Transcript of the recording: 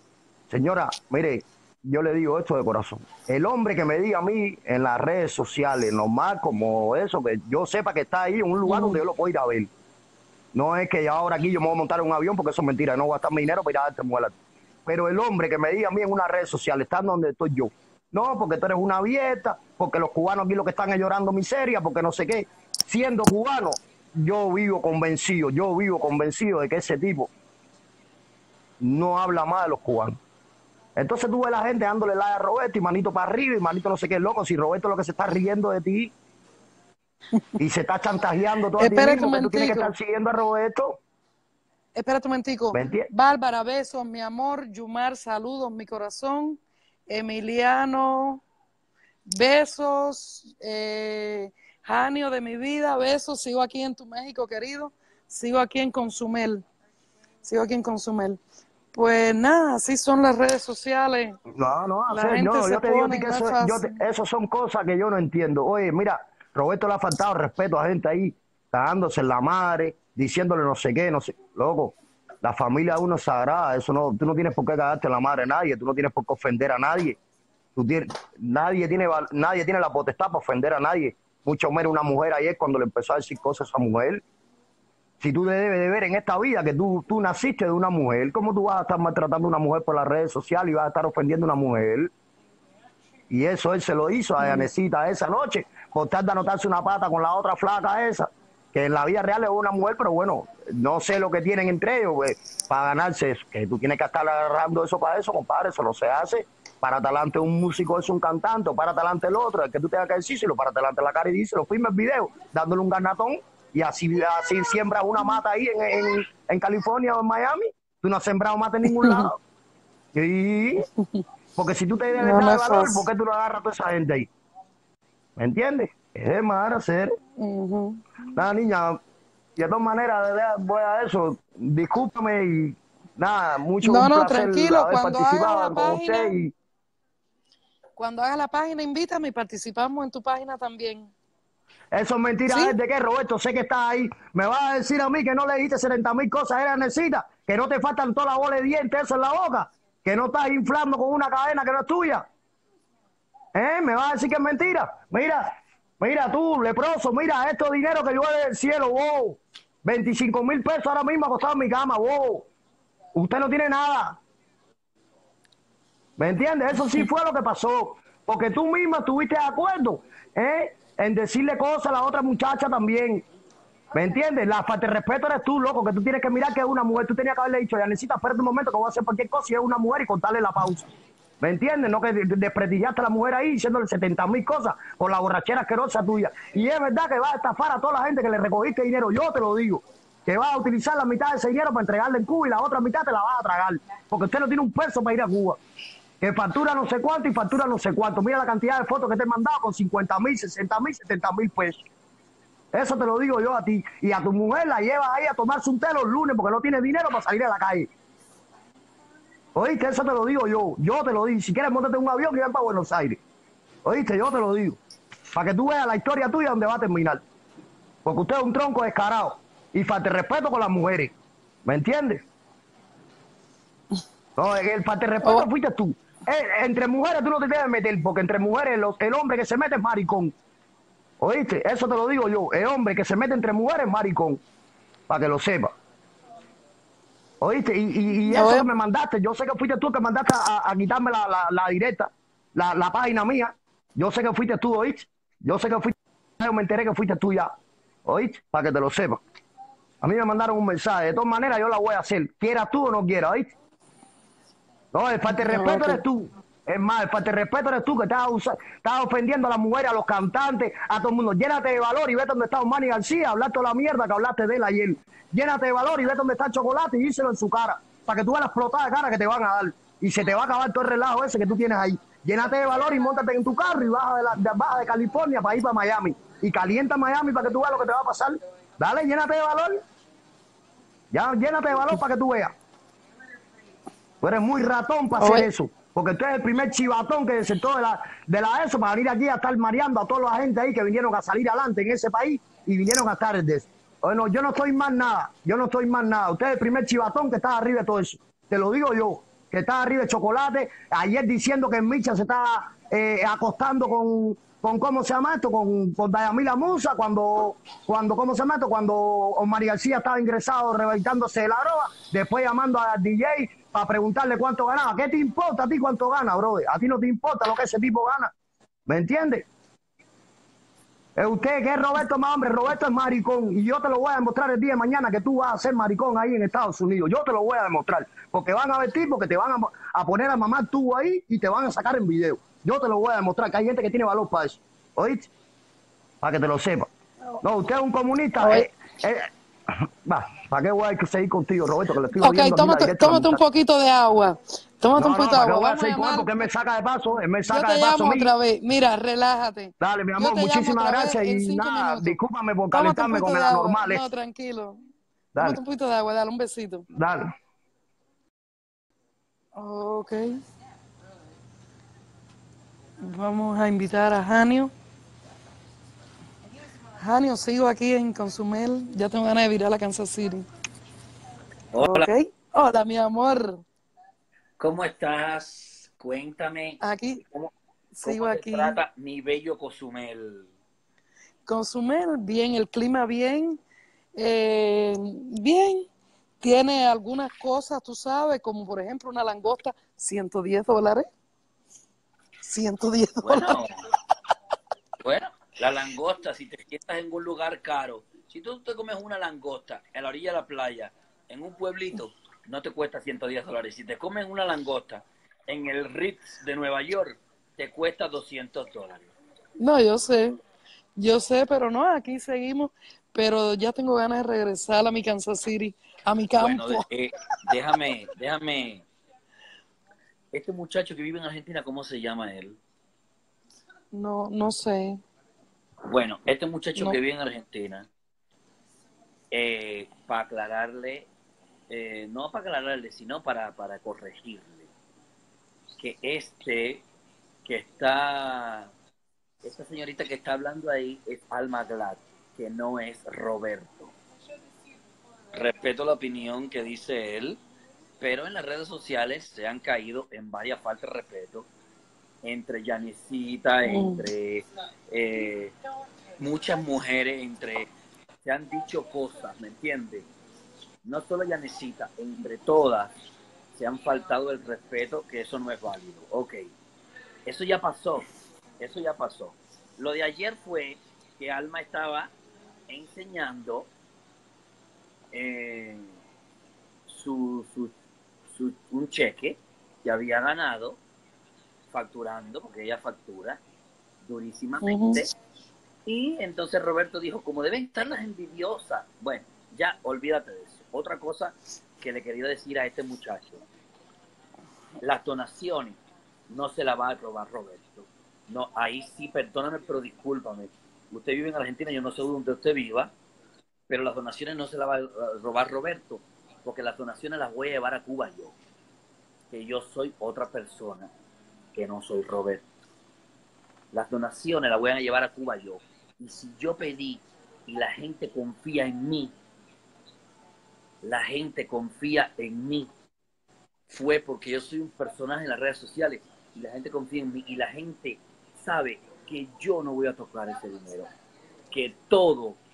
Señora, mire, yo le digo esto de corazón. El hombre que me diga a mí en las redes sociales, normal como eso, que yo sepa que está ahí en un lugar donde yo lo puedo ir a ver. No es que ahora aquí yo me voy a montar en un avión porque eso es mentira, no voy a gastar mi dinero para ir a darte muela. Pero el hombre que me diga a mí en una red social, estando donde estoy yo, no, porque tú eres una abierta, porque los cubanos aquí lo que están es llorando miseria, porque no sé qué, siendo cubano, yo vivo convencido, yo vivo convencido de que ese tipo no habla más de los cubanos. Entonces tú ves la gente dándole la a Roberto y manito para arriba y manito no sé qué loco. Si Roberto lo que se está riendo de ti y se está chantajeando todo el un tú tienes que estar siguiendo a Roberto. Espérate un momentico. Bárbara, besos, mi amor. Yumar, saludos, mi corazón. Emiliano, besos. Eh, Janio de mi vida, besos. Sigo aquí en tu México, querido. Sigo aquí en Consumel. Sigo aquí en Consumel. Pues nada, así son las redes sociales. No, no, La hacer, gente no, se yo te digo que eso, yo te- eso son cosas que yo no entiendo. Oye, mira, Roberto le ha faltado respeto a gente ahí, cagándose en la madre, diciéndole no sé qué, no sé. Loco, la familia de uno es sagrada, eso no, tú no tienes por qué cagarte la madre de nadie, tú no tienes por qué ofender a nadie. Tú tienes, nadie, tiene, nadie tiene la potestad para ofender a nadie. Mucho menos una mujer ayer cuando le empezó a decir cosas a esa mujer. Si tú debes de ver en esta vida que tú, tú naciste de una mujer, ¿cómo tú vas a estar maltratando a una mujer por las redes sociales y vas a estar ofendiendo a una mujer? Y eso él se lo hizo a Yanecita esa noche, por de anotarse una pata con la otra flaca esa, que en la vida real es una mujer, pero bueno, no sé lo que tienen entre ellos, pues, para ganarse eso. Que tú tienes que estar agarrando eso para eso, compadre, eso no se hace. Para talante un músico es un cantante, o para talante el otro, el que tú tengas que decírselo, para talante la cara y díselo, firma el video, dándole un garnatón, y así, así siembras una mata ahí en, en, en California o en Miami. Tú no has sembrado mata en ningún lado. Sí. Porque si tú te debes No, es valor. ¿por qué tú no agarras a toda esa gente ahí? ¿Me entiendes? Es de mal hacer. Nada, niña, de todas maneras, voy a eso. Discúlpame y nada, mucho No, no, tranquilo, haber cuando hagas participado la con página- usted y Cuando hagas la página, invítame y participamos en tu página también. eso es mentira ¿Sí? ¿es de qué, Roberto, sé que estás ahí. Me vas a decir a mí que no le dijiste 70 mil cosas, era necesita, que no te faltan todas las bolas de dientes eso en la boca, que no estás inflando con una cadena que no es tuya. ¿Eh? ¿Me vas a decir que es mentira? Mira, mira tú, leproso, mira, esto dinero que llueve del cielo, wow. 25 mil pesos ahora mismo acostado en mi cama, wow. Usted no tiene nada. ¿Me entiendes? Eso sí fue lo que pasó. Porque tú misma estuviste de acuerdo ¿eh? en decirle cosas a la otra muchacha también. ¿Me entiendes? La falta de respeto eres tú, loco, que tú tienes que mirar que es una mujer. Tú tenías que haberle dicho, ya necesitas, espérate un momento que voy a hacer cualquier cosa y es una mujer y contarle la pausa. ¿Me entiendes? No que de- de- desprestigiaste a la mujer ahí diciéndole 70 mil cosas por la borrachera asquerosa tuya. Y es verdad que vas a estafar a toda la gente que le recogiste dinero. Yo te lo digo. Que vas a utilizar la mitad de ese dinero para entregarle en Cuba y la otra mitad te la vas a tragar. Porque usted no tiene un peso para ir a Cuba. Que factura no sé cuánto y factura no sé cuánto. Mira la cantidad de fotos que te he mandado con 50 mil, 60 mil, 70 mil pesos. Eso te lo digo yo a ti. Y a tu mujer la llevas ahí a tomarse un té los lunes porque no tiene dinero para salir a la calle. Oíste, eso te lo digo yo. Yo te lo digo. Si quieres, montate un avión y ven para Buenos Aires. Oíste, yo te lo digo. Para que tú veas la historia tuya donde va a terminar. Porque usted es un tronco descarado. Y falta de respeto con las mujeres. ¿Me entiendes? No, que el falta de respeto Oh. fuiste tú. Eh, entre mujeres tú no te debes meter, porque entre mujeres los- el hombre que se mete es maricón. ¿Oíste? Eso te lo digo yo. El hombre que se mete entre mujeres es maricón. Para que lo sepa. ¿Oíste? Y, y, y eso que me mandaste, yo sé que fuiste tú que mandaste a, a quitarme la, la, la directa, la, la página mía. Yo sé que fuiste tú, ¿oíste? Yo sé que fuiste yo me enteré que fuiste tú ya. ¿Oíste? Para que te lo sepas. A mí me mandaron un mensaje. De todas maneras, yo la voy a hacer. Quieras tú o no quieras, ¿oíste? No, el falta de respeto eres tú. Es más, falta de respeto eres tú que estás, estás ofendiendo a las mujeres, a los cantantes, a todo el mundo. Llénate de valor y vete donde está Manny García, hablar toda la mierda que hablaste de él ayer. Llénate de valor y vete donde está el chocolate y díselo en su cara, para que tú veas la explotada de cara que te van a dar. Y se te va a acabar todo el relajo ese que tú tienes ahí. Llénate de valor y montate en tu carro y baja de, la, de- baja de California para ir para Miami. Y calienta Miami para que tú veas lo que te va a pasar. Dale, llénate de valor. Ya, llénate de valor para que tú veas. Tú eres muy ratón para hacer eso. Porque tú eres el primer chivatón que desertó de la, de la ESO para venir aquí a estar mareando a toda la gente ahí que vinieron a salir adelante en ese país y vinieron a estar de eso. Bueno, yo no estoy más nada. Yo no estoy más nada. Usted es el primer chivatón que está arriba de todo eso. Te lo digo yo. Que está arriba de chocolate. Ayer diciendo que Micha se está eh, acostando con, con, ¿cómo se llama esto? Con, con Dayamila Musa, cuando, cuando, ¿cómo se llama esto? Cuando Omar García estaba ingresado rehabilitándose de la droga, después llamando al DJ para preguntarle cuánto ganaba. ¿Qué te importa a ti cuánto gana, brother? A ti no te importa lo que ese tipo gana. ¿Me entiendes? Eh, usted que es Roberto más hombre, Roberto es maricón y yo te lo voy a demostrar el día de mañana que tú vas a ser maricón ahí en Estados Unidos. Yo te lo voy a demostrar porque van a ver tipos que te van a, a poner a mamar tú ahí y te van a sacar en video. Yo te lo voy a demostrar que hay gente que tiene valor para eso. ¿Oíste? Para que te lo sepa. No, usted es un comunista. Eh, eh, va, ¿para qué voy a seguir contigo, Roberto? Que le estoy Ok, tómate, directa tómate un poquito de agua. Tómate No, un no, poquito de ¿para qué agua. Vamos a seguir con él? llamar. Porque él me saca de paso, él me Yo saca te de paso. llamo mira. otra vez. Mira, relájate. Dale, mi Yo amor, muchísimas gracias y nada, minutos. discúlpame por calentarme con de el anormal. No, tranquilo. Dale. Tómate un poquito de agua, dale un besito. Dale. Ok. Vamos a invitar a Janio. Janio, sigo aquí en Consumel. Ya tengo ganas de virar a Kansas City. Hola. Hola, mi amor. ¿cómo estás? Cuéntame Aquí, cómo, sigo cómo te aquí. trata mi bello Cozumel. Consumel, bien, el clima bien. Eh, bien. Tiene algunas cosas, tú sabes, como por ejemplo una langosta, 110 dólares. 110 dólares. Bueno, bueno, la langosta, si te sientas en un lugar caro, si tú te comes una langosta en la orilla de la playa, en un pueblito, no te cuesta 110 dólares. Si te comes una langosta en el Ritz de Nueva York, te cuesta 200 dólares. No, yo sé, yo sé, pero no, aquí seguimos, pero ya tengo ganas de regresar a mi Kansas City, a mi campo. Bueno, eh, déjame, déjame. Este muchacho que vive en Argentina, ¿cómo se llama él? No, no sé. Bueno, este muchacho No. que vive en Argentina, eh, para aclararle, eh, no para aclararle, sino para, para corregirle, que este, que está, esta señorita que está hablando ahí es Alma Glad, que no es Roberto. Respeto la opinión que dice él, pero en las redes sociales se han caído en varias faltas de respeto entre Yanecita, Mm. entre eh, muchas mujeres, entre se han dicho cosas, ¿me entiendes? No solo Yanecita, entre todas se han faltado el respeto, que eso no es válido. Ok, eso ya pasó, eso ya pasó. Lo de ayer fue que Alma estaba enseñando eh, su, su, su- un cheque que había ganado facturando, porque ella factura durísimamente. Y entonces Roberto dijo, como deben estar las envidiosas, bueno, ya olvídate de eso. Otra cosa que le quería decir a este muchacho, las donaciones no se las va a robar Roberto. No, ahí sí, perdóname, pero discúlpame. Usted vive en Argentina, yo no sé dónde usted viva, pero las donaciones no se las va a robar Roberto, porque las donaciones las voy a llevar a Cuba yo, que yo soy otra persona, que no soy Roberto. Las donaciones las voy a llevar a Cuba yo. Y si yo pedí y la gente confía en mí, la gente confía en mí, fue porque yo soy un personaje en las redes sociales y la gente confía en mí y la gente sabe que yo no voy a tocar ese dinero, que todo